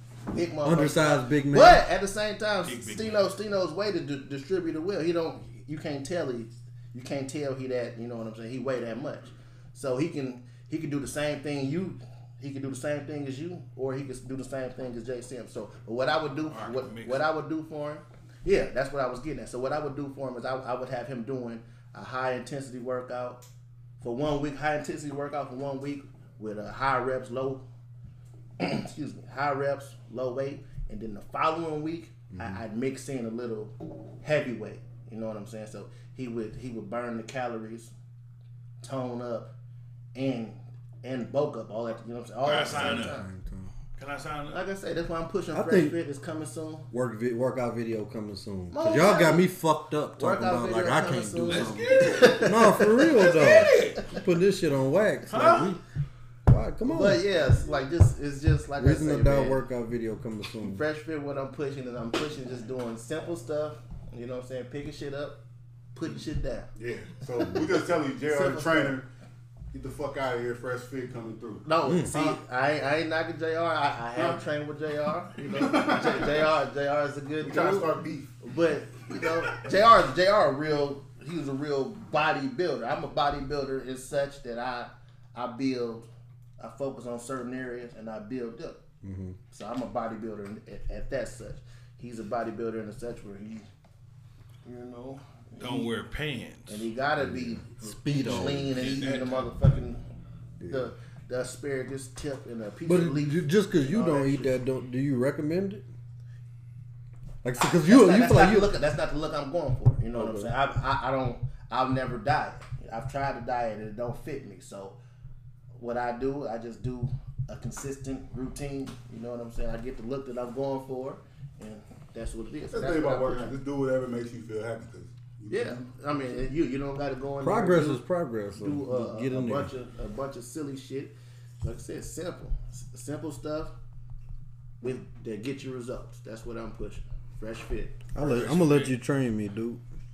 big motherfucker. Undersized big man. But at the same time, Big, big Stino Stino's way to d- distribute it well. He don't. You can't tell he. You can't tell he that. You know what I'm saying. He weigh that much, so he can he can do the same thing you. He can do the same thing as you, or he can do the same thing as Jay Sims. So but what I would do, All right, what mix. what I would do for him, yeah, that's what I was getting at. So what I would do for him is I, I would have him doing a high intensity workout for one week, high intensity workout for one week with a high reps, low excuse me, high reps, low weight, and then the following week Mm-hmm. I, I'd mix in a little heavyweight. You know what I'm saying? So he would he would burn the calories, tone up, and and bulk up all that. You know what I'm saying? All Where I at the same sign up? time. Can I sign up? Like I said, that's why I'm pushing I Fresh think- Fit. It's coming soon. Work vi- workout video coming soon. Motherfucker. Cause y'all got me fucked up talking about Workout video like I coming can't do soon. something. no, for real though. Put this shit on wax. Like, we, why, come on. But yes, like just it's just like Reason I to said, die man, workout video coming soon. Fresh Fit. What I'm pushing is I'm pushing just doing simple stuff. You know what I'm saying? Picking shit up, putting shit down. Yeah. So we just telling you, JR the Simple trainer, get the fuck out of here. Fresh fit coming through. No, see, I, ain't- I ain't knocking Jr. I, I have trained with Jr. You know, J- Jr. Jr. is a good We trying to dude, start beef. but you know, Jr. Jr. a real, he was a real bodybuilder. I'm a bodybuilder in such that I, I build, I focus on certain areas and I build up. So I'm a bodybuilder in- at, at that such. He's a bodybuilder in such where he, you know, Don't wear pants. and he gotta be Speedo. lean and eating the motherfucking the the asparagus tip and a piece But of ju- leaf. just because you all don't that eat shit. that, don't do you recommend it? Like, because That's you, not, you that's feel like not you. the look. That's not the look I'm going for. You know what I'm Okay. saying? I, I, I don't. I've never dieted. I've tried to diet and it don't fit me. So what I do, I just do a consistent routine. You know what I'm saying? I get the look that I'm going for, and that's what it is. That's the That's thing what about I put working. out. Just do whatever makes you feel happy. Cause you Yeah, I mean, you you don't got to go in there and progress do- is progress. So do uh, just get a in there. bunch of a bunch of silly shit. Like I said, simple, S- simple stuff with that get you results. That's what I'm pushing. Fresh fit. I'll let, I'm gonna let you train me, dude.